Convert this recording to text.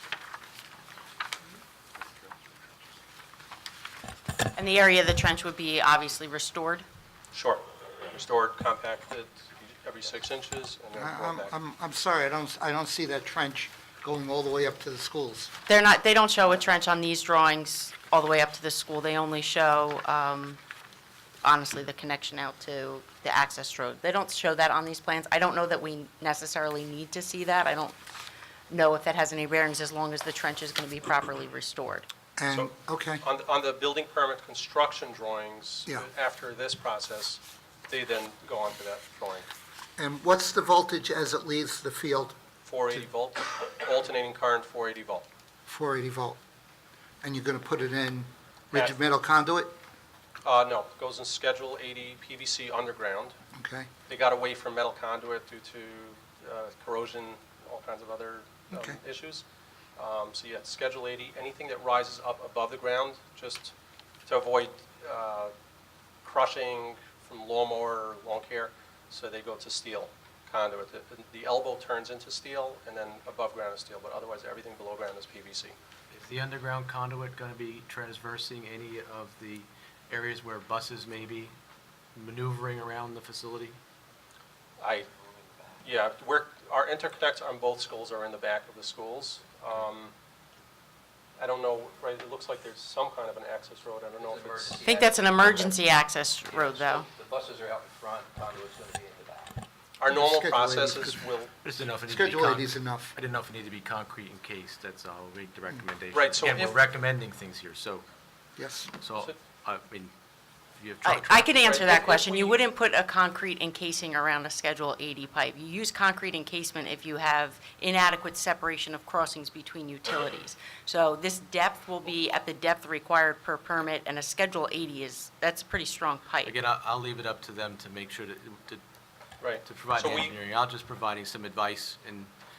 And the area of the trench would be obviously restored? Sure. Restored, compacted, every six inches, and then I- going I'm, back. I'm, I'm sorry, I don't, I don't see that trench going all the way up to the schools. They're not, they don't show a trench on these drawings all the way up to the school. They only show, um, honestly, the connection out to the access road. They don't show that on these plans. I don't know that we necessarily need to see that. I don't know if that has any bearings as long as the trench is going to be properly restored. And, So- uh, okay, On, the- on the building permit construction drawings, Yeah. after this process, they then go on to that drawing. and what's the voltage as it leaves the field, 480 volt, alternating current 480 volt. 480 volt? And you're going to put it in At- rigid metal conduit? Uh, no, goes in Schedule 80 PVC underground. Okay, They got away from metal conduit due to uh, corrosion, all kinds of other um, Okay. issues. Um, So yeah, Schedule 80, anything that rises up above the ground, just to avoid uh, crushing from lawnmower or lawn care, so they go to steel conduit. The- The elbow turns into steel, and then above ground is steel, but otherwise, everything below ground is PVC. Is the underground conduit going to be transversing any of the areas where buses may be maneuvering around the facility? I, yeah, we're, our interconnects on both schools are in the back of the schools. Um, I don't know, right, it looks like there's some kind of an access road, I don't know if it's, I think that's an emergency access road, though. The buses are out in front, conduit's going to be in the back. our normal Schedule A, we processes could- will, Just enough. it needed to be Schedule con- 80 is enough. Mm. I didn't know if it needed to be concrete in case, that's all, we the recommendation. Right, so Again, if- we're recommending things here, so, Yes, so, So- I mean, if you have I truck I traffic. could answer Right, if- that if question. You we- wouldn't put a concrete encasing around a Schedule 80 pipe. You use concrete encasement if you have inadequate separation of crossings between utilities. So this depth will be at the depth required per permit, and a Schedule 80 is, that's a pretty strong pipe. Again, I'll, I'll leave it up to them to make sure that, to, right. to provide So the we- engineering. I'll just providing some advice, and